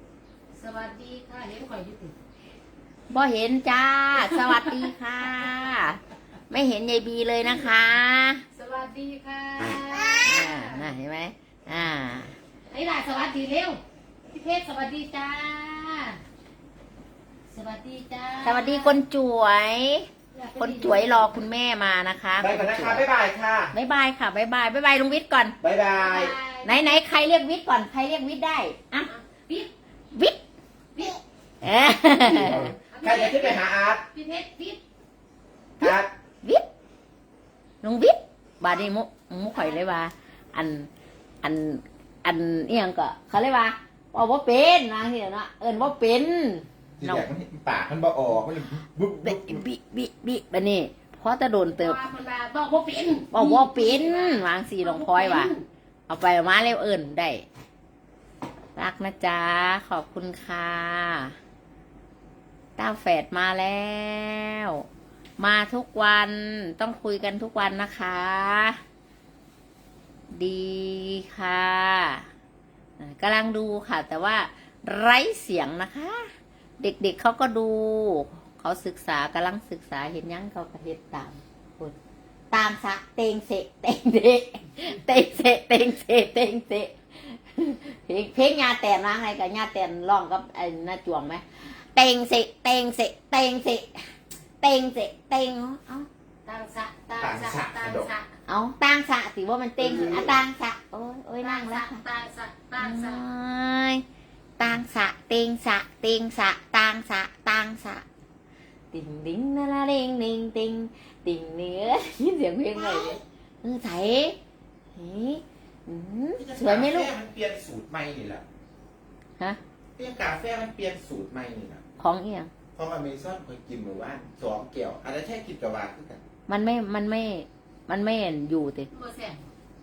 สวัสดีค่ะเห็นข่อยอยุติบ่เห็นจ้า สวัสดีค่ะ ไม่เห็นยายบีเลยนะคะ สวัสดีค่ะอ่าน่ะเห็นไหมอ่าไอ้ด่าสวัสดีเร็ว พี่เพชรสวัสดีจ้า สวัสดีจ้าสวัสดีคนจวย คนจวยรอคุณแม่มานะคะไปก่อนนะคะบ๊ายบายค่ะบายบายค่ะบายบายบายบายลุงวิทย์ก่อนบ๊ายบายไหนไหนใครเรียกวิทย์ก่อนใครเรียกวิทย์ได้อะพี่วิทย์พี่เอ๊ะใครจะขึ้นไปหาอาร์ตพี่เพชรพี่อาร์ตวิทย์ลุงวิทย์บาดนี้มุมุข่อยเลยว่า อันอันอันเอียงก็เขาเลยว่า บอกว่าเป็นนางที่เนาะเอิญว่าเป็นที่แรกมันปากมันบ่ออกมันเลยบุ๊บบิบุ๊บบิบิบิบันนี้เพราะจะโดนเติบว่ามันมาบอกว่าเป็นบอกว่าเป็นวางสีลงพลอยว่ะเอาไปเอามาเร็วเอิญได้ รักนะจ๊ะขอบคุณค่ะต้าแฝดมาแล้ว มาทุกวันต้องคุยกันทุกวันนะคะ ดีค่ะอ่า กำลังดูค่ะ แต่ว่าไร้เสียงนะคะ เด็กๆเเขาก็ดู เขาศึกษากำลังศึกษาเห็นยังเขาก็เห็นตามคนตามสะเตงเสะเตงเดะเตงเสะเตงเสะเตงเสะเพลงเพลงยาแตนนะอะไรกับยาแตนร้องกับไอ้น้าจวงไหมเตงเสะเตงเสะเตงเสะเตงเสะเตงเอ้าตังสะตังสะตังสะเอาตั้งสะสิว่ามันเต็งอะตั้งสะ โอ้ยโอ้ยนั่งแล้วค่ะตังสะตังสะโอ้ยตั้งสะเต็งสะเต็งสะตั้งสะตั้งสะติ่งดิ้งนาลาเด้งดิ้งติงติ่งเนื้อยินเสียงเพลงเลยเนี่ยเออใส่เฮ้ยอืมสวยไหมลูกมันเปลี่ยนสูตรใหม่นี่แหละฮะเรื่องกาแฟมันเปลี่ยนสูตรใหม่นี่แหละของเอียงเพราะอเมซอนเคยกินเมื่อวานสองแก้วอันนั้นแค่กินกับวาคือกันมันไม่มันไม่มันไม่อยู่ติ